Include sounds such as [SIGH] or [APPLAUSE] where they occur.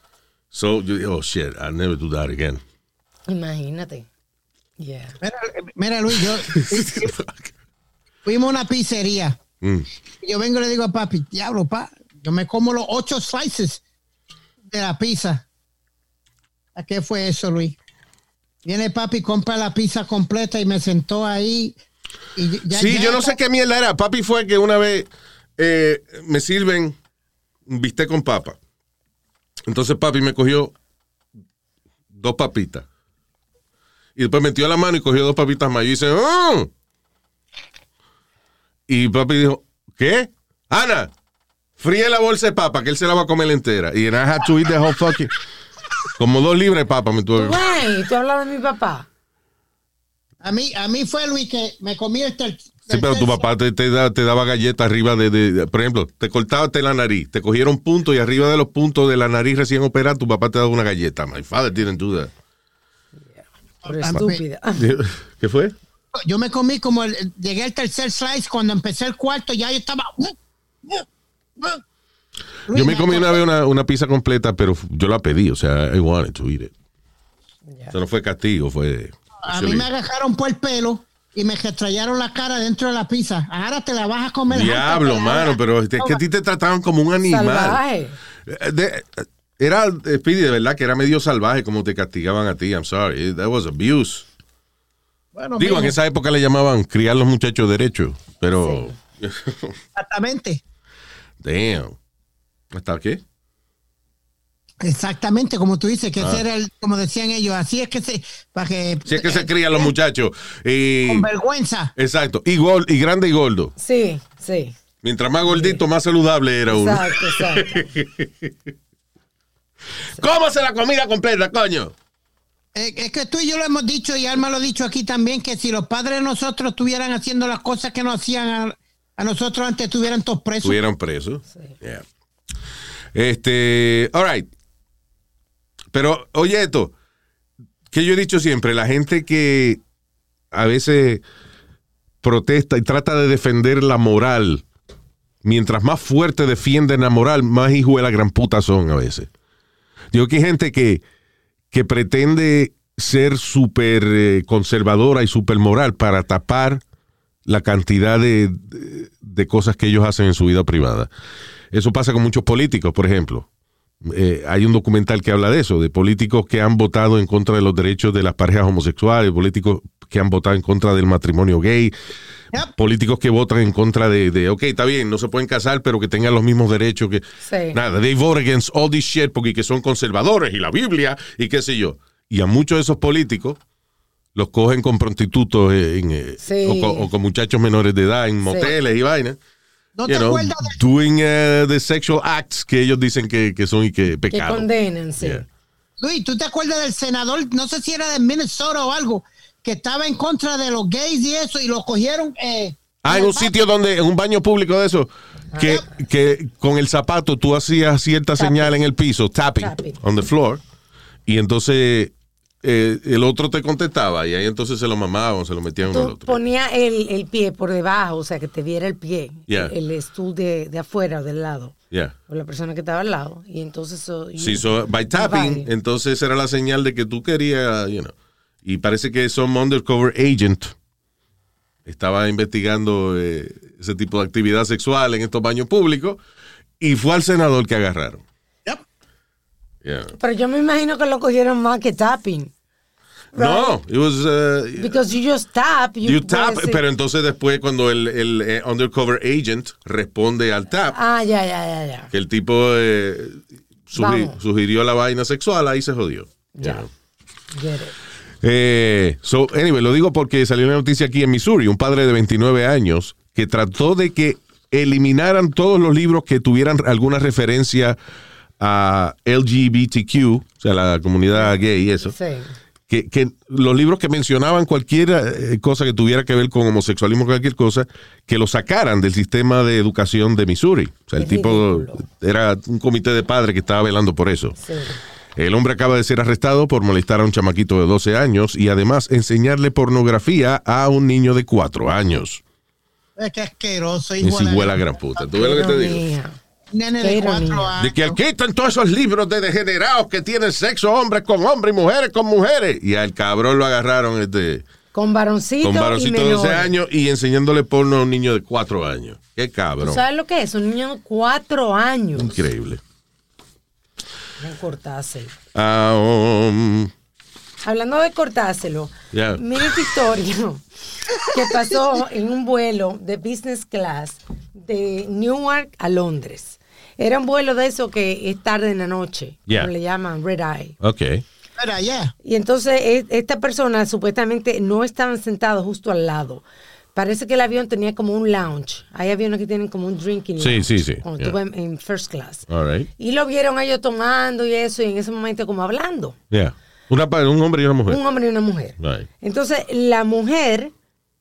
So, yo dije, oh shit, I'll never do that again. Imagínate. Yeah. Mira, mira, Luis, yo [LAUGHS] fuimos a una pizzería. Mm. Y Yo vengo y le digo a papi, diablo, pa, yo me como los ocho slices de la pizza. ¿A qué fue eso, Luis? Viene papi, compra la pizza completa y me sentó ahí. Y ya- sí, ya yo no sé qué mierda era. Papi fue que una vez eh, me sirven un bistec con papa. Entonces papi me cogió dos papitas. Y después metió la mano y cogió dos papitas más. Y dice, "Mm". Y papi dijo, ¿qué? Ana, fríe la bolsa de papa, que él se la va a comer entera. Y I had to eat the whole fucking... Como dos libras de papa me tuve Güey, tú hablas de mi papá. A mí, a mí fue Luis que me comí el Sí, pero tu papá te, te da- te daba galletas arriba de, de- de- Por ejemplo, te cortaba la nariz, te cogieron puntos y arriba de los puntos de la nariz recién operada, tu papá te daba una galleta. My father didn't do that. Estúpida. [LAUGHS] ¿Qué fue? Yo me comí como el, llegué al tercer slice cuando empecé el cuarto, ya yo estaba. Yo me comí una vez una, una pizza completa, pero yo la pedí, o sea, I wanted to eat it. Eso no fue castigo, fue... A mí me agarraron por el pelo y me retrayaron la cara dentro de la pizza. Ahora te la vas a comer. Diablo, mano, pero es que a ti te trataban como un animal. Salvaje. Eh, de- era, eh, Speedy, de verdad que era medio salvaje como te castigaban a ti. I'm sorry. That was abuse. Bueno, Digo, en esa época le llamaban criar los muchachos derechos, pero... [LAUGHS] Exactamente. Damn. ¿Hasta qué? Exactamente, como tú dices, que Ah. ese era el, como decían ellos, así es que se, para que, Si es que se crían los muchachos. Y, con vergüenza. exacto. Y, gol, y grande y gordo. Sí, sí. Mientras más gordito, más saludable era uno. Exacto, exacto. [LAUGHS] Cómase la comida completa, coño. Eh, es que tú y yo lo hemos dicho y Alma lo ha dicho aquí también, que si los padres de nosotros estuvieran haciendo las cosas que no hacían a, a nosotros antes, estuvieran todos presos. Estuvieron presos. Yeah. Este, all right. Pero, oye, esto, que yo he dicho siempre, la gente que a veces protesta y trata de defender la moral, mientras más fuerte defienden la moral, más hijo de la gran puta son a veces. Digo que hay gente que, que pretende ser súper eh, conservadora y súper moral para tapar la cantidad de, de- de cosas que ellos hacen en su vida privada. Eso pasa con muchos políticos, por ejemplo. Eh, hay un documental que habla de eso, de políticos que han votado en contra de los derechos de las parejas homosexuales, políticos que han votado en contra del matrimonio gay, Yep. políticos que votan en contra de, de, ok, está bien, no se pueden casar, pero que tengan los mismos derechos que... Sí. Nada, they vote against all this shit porque que son conservadores y la Biblia y qué sé yo. Y a muchos de esos políticos los cogen con prostitutos en, eh, Sí. o, con, o con muchachos menores de edad en moteles y vainas. ¿No you te know, acuerdas de doing uh, the sexual acts que ellos dicen que, que son y que Que pecado. condenan, sí. Yeah. Luis, ¿tú te acuerdas del senador, no sé si era de Minnesota o algo, que estaba en contra de los gays y eso, y lo cogieron? Eh, Ah, en un sitio donde, en un baño público de eso, que, que con el zapato tú hacías cierta Tapping. señal en el piso, tapping, Tapping. on the floor, y entonces eh, el otro te contestaba, y ahí entonces se lo mamaban, se lo metían uno al otro. ponías el, el pie por debajo, o sea, que te viera el pie, Yeah. el, el stool de, de afuera o del lado, Yeah. o la persona que estaba al lado. Y entonces eso... Sí, so, by tapping, entonces era la señal de que tú querías, you know. Y parece que some undercover agent estaba investigando eh, ese tipo de actividad sexual en estos baños públicos y fue al senador que agarraron. Yep. Yeah. Pero yo me imagino que lo cogieron más que tapping. No, it was, uh, Because you just tap. You, you tap, pero entonces después cuando el, el, eh, undercover agent responde al tap, Ah, ya, ya, ya, ya. que el tipo eh, sugirió la vaina sexual, ahí se jodió. Ya. Yeah. Get it. Eh, so, anyway, lo digo porque salió una noticia aquí en Missouri, un padre de 29 años que trató de que eliminaran todos los libros que tuvieran alguna referencia a LGBTQ, o sea, la comunidad gay y eso. Sí. Que, que los libros que mencionaban cualquier eh, cosa que tuviera que ver con homosexualismo, cualquier cosa, que lo sacaran del sistema de educación de Missouri. O sea, el Es tipo ridículo. era un comité de padres que estaba velando por eso. Sí. El hombre acaba de ser arrestado por molestar a un chamaquito de 12 años y además enseñarle pornografía a un niño de 4 años. Es que asqueroso, Y hijo si de huele a gran puta. ¿Tú ves lo que te digo? Nene Qué de cuatro ironía. De que años. quitan todos esos libros de degenerados que tienen sexo hombres con hombres y mujeres con mujeres. Y al cabrón lo agarraron este, Con varoncito, con varoncito de 12 menores. años y enseñándole porno a un niño de 4 años. Qué ¿Tú cabrón. sabes lo que es? Un niño de cuatro años. Increíble. No cortarse. Ah, um, Hablando de cortárselo, Ya. mira esta historia que pasó en un vuelo de business class de Newark a Londres. Era un vuelo de eso que es tarde en la noche, Ya. como le llaman red eye. ok. Espera, ya. Y entonces e- esta persona supuestamente no estaban sentados justo al lado. Parece que el avión tenía como un lounge. Hay aviones que tienen como un drinking Sí, lounge. sí, sí, Cuando yeah. tú vas en, en first class. All right. Y lo vieron a ellos tomando y eso, y en ese momento como hablando. Yeah. Una, un hombre y una mujer. Un hombre y una mujer. Right. Entonces, la mujer